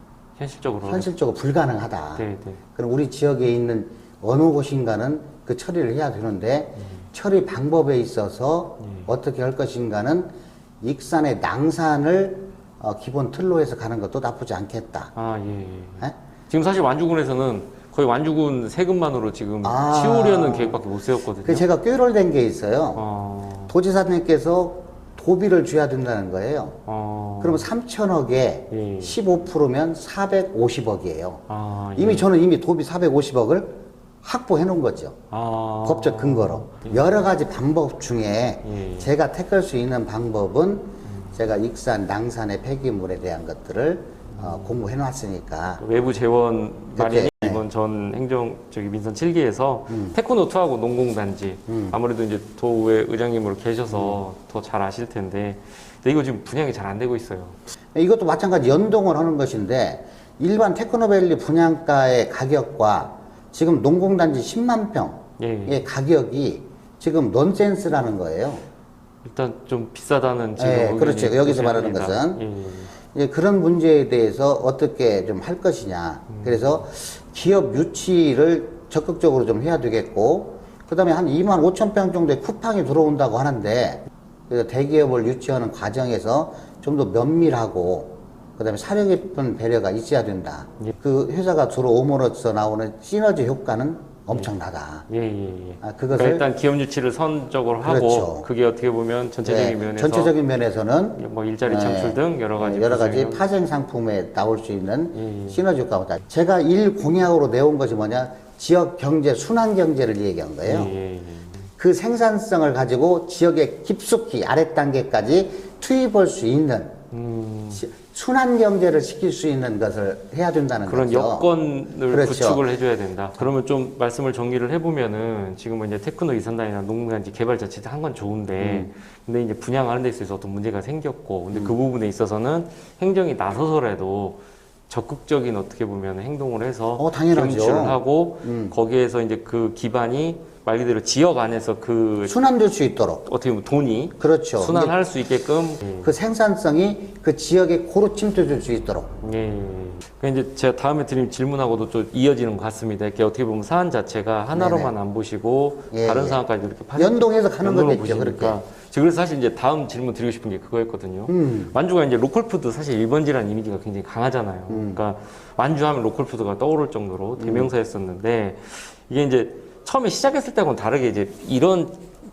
현실적으로 현실적으로 불가능하다. 네, 네. 그럼 우리 지역에 있는 어느 곳인가는 그 처리를 해야 되는데 처리 방법에 있어서 어떻게 할 것인가는 익산의 낭산을 어, 기본 틀로 해서 가는 것도 나쁘지 않겠다. 아 예. 예. 예? 지금 사실 완주군에서는 거의 완주군 세금만으로 지금 아. 치우려는 계획밖에 못 세웠거든요. 그 제가 꾀롤된 게 있어요. 어, 도지사님께서 도비를 줘야 된다는 거예요. 어, 그러면 3천억에 예. 15%면 450억이에요. 아, 예. 이미 저는 이미 도비 450억을 확보해 놓은 거죠. 아, 법적 근거로 여러 가지 방법 중에 예. 제가 택할 수 있는 방법은 제가 익산 낭산의 폐기물에 대한 것들을 어, 공부해 놨으니까 외부 재원 마련이 네. 이번 전 행정 저기 민선 7기에서 음. 테크노트하고 농공단지 아무래도 이제 도의 의장님으로 계셔서 음. 더잘 아실 텐데 근데 이거 지금 분양이 잘 안 되고 있어요. 이것도 마찬가지 연동을 하는 것인데 일반 테크노밸리 분양가의 가격과 지금 농공단지 10만 평의 예. 가격이 지금 넌센스라는 거예요. 일단 좀 비싸다는 지금 예, 그렇죠. 여기서 말하는. 것은 예, 예. 이제 그런 문제에 대해서 어떻게 좀 할 것이냐. 그래서 기업 유치를 적극적으로 좀 해야 되겠고, 그 다음에 한 2만 5천 평 정도의 쿠팡이 들어온다고 하는데, 그 대기업을 유치하는 과정에서 좀 더 면밀하고, 그 다음에 사려 깊은 배려가 있어야 된다. 그 회사가 들어옴으로써 나오는 시너지 효과는 엄청나다. 예, 예, 예. 아, 그러니까 그것을 일단 기업 유치를 선적으로 하고 그렇죠. 그게 어떻게 보면 전체적인 네, 면에서 전체적인 면에서는 뭐 일자리 네, 창출 등 여러 가지 네, 여러 가지 파생 상품에 나올 수 있는 예, 예. 시너지 효과가 제가 일 공약으로 내온 것이 뭐냐 지역 경제 순환 경제를 얘기한 거예요. 예. 그 생산성을 가지고 지역의 깊숙이 아래 단계까지 투입할 수 있는 음, 시- 순환 경제를 시킬 수 있는 것을 해야 된다는 그런 거죠. 여건을 그렇죠. 구축을 해줘야 된다. 그러면 좀 말씀을 정리를 해보면은 지금은 이제 테크노 이산단이나 농공단지 개발 자체도 한 건 좋은데 음. 근데 이제 분양하는 데 있어서 어떤 문제가 생겼고 근데 그 부분에 있어서는 행정이 나서서라도 적극적인 어떻게 보면 행동을 해서 어, 당연하죠. 하고 음. 거기에서 이제 그 기반이 말 그대로 지역 안에서 그 순환될 수 있도록. 어떻게 보면 돈이 그렇죠. 순환할 수 있게끔 그 생산성이 그 지역에 고루 침투될 수 있도록. 예. 그 이제 제가 다음에 드린 질문하고도 좀 이어지는 것 같습니다. 이렇게 어떻게 보면 사안 자체가 하나로만 안 보시고 예, 다른 예. 사안까지 이렇게 파생- 연동해서 가는 연동을 거겠죠, 보시니까. 그렇게. 저 그래서 사실 이제 다음 질문 드리고 싶은 게 그거였거든요. 음. 완주가 이제 로컬푸드 사실 일번지라는 이미지가 굉장히 강하잖아요. 음. 그러니까 완주하면 로컬푸드가 떠오를 정도로 대명사였었는데 이게 이제 처음에 시작했을 때하고는 다르게 이제 이런